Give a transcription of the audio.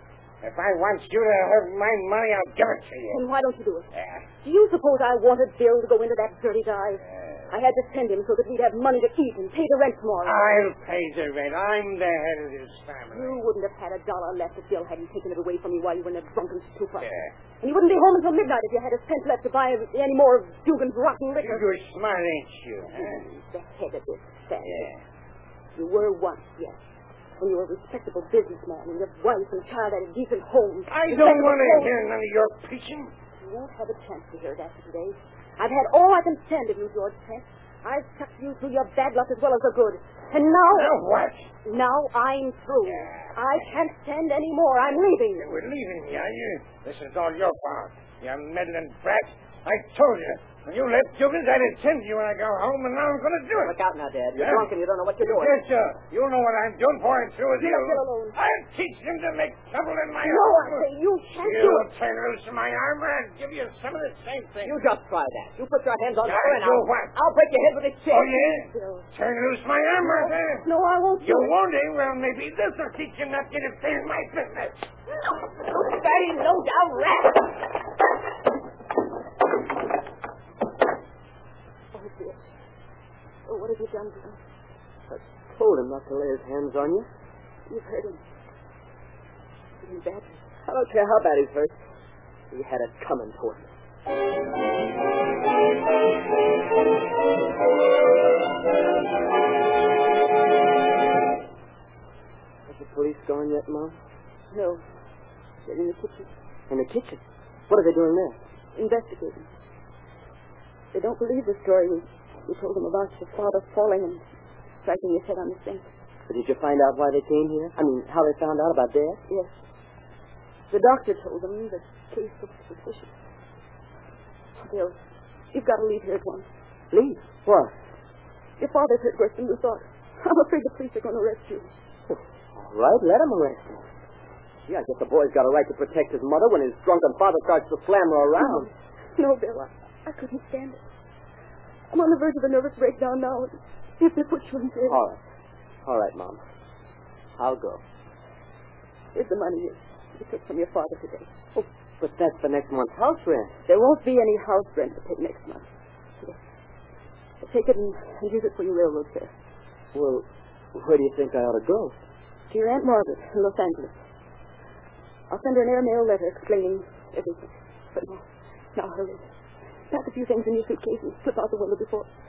If I want you to have my money, I'll give it to you. And why don't you do it? Yeah. Do you suppose I wanted Bill to go into that dirty dive? Yeah. I had to send him so that we'd have money to eat and pay the rent tomorrow. I'll pay the rent. I'm the head of this family. You wouldn't have had a dollar left if Bill hadn't taken it away from you while you were in a drunken stupor. Yeah. And you wouldn't be home until midnight if you had a cent left to buy any more of Dugan's rotten liquor. You're smart, ain't you? Huh? The head of this family. Yeah. You were once, yes. When you were a respectable businessman and your wife and child had a decent home. I You don't said want to before- hear none of your preaching. You won't have a chance to hear it after today. I've had all I can stand of you, George Trent. I've sucked you through your bad luck as well as the good. And now, Now what? now I'm through. Yeah. I can't stand any more. I'm leaving You you. were leaving me, are you? This is all your fault. You meddling brat. I told you. When you left Dugan's, I'd attend to you when I go home, and now I'm going to do it. Look out now, Dad. You're Yeah. drunk and you don't know what you're doing. Yes, sir. You know what I'm doing for and through with You you. left it alone. I'll teach them trying to make trouble in my No, I arm. say you can't you do it. turn loose of my armor, I'll give you some of the same thing. You just try that. You put your hands on Yeah, her and you I'll, what? I'll break your head with a chair. Oh, yeah? Bill. Turn loose my armor, then. No, I Oh, won't do You it. won't, eh? Well, maybe this will teach you not to interfere in my business. Fatty, no down rat. Oh, dear. Oh, what have you done to him? Told him not to lay his hands on you. You've hurt him. He's bad. I don't care how bad he's hurt. He had it coming to him. Has the police gone yet, Mom? No. They're in the kitchen. In the kitchen. What are they doing there? Investigating. They don't believe the story you, you told them about your father falling and striking his head on the sink. But did you find out why they came here? I mean, how they found out about Dad? Yes. The doctor told them the case looked suspicious. Bill, you've got to leave here at once. Leave. What? Your father's hurt worse than you thought. I'm afraid the police are going to arrest you. All right, let him arrest him. Gee, I guess the boy's got a right to protect his mother when his drunken father starts to slammer around. No, Bill, I, I couldn't stand it. I'm on the verge of a nervous breakdown now. If they put you in jail, All right. Mm-hmm. All right, Mom. I'll go. here's the money you, you took from your father today. Oh, But that's the next month's house rent. There won't be any house rent to pay next month. Yes. Take it and, and use it for your railroad fare. Well, where do you think I ought to go? To your Aunt Margaret in Los Angeles. I'll send her an airmail letter explaining everything. But now, now hurry. Pack a few things in your suitcase and slip out the window before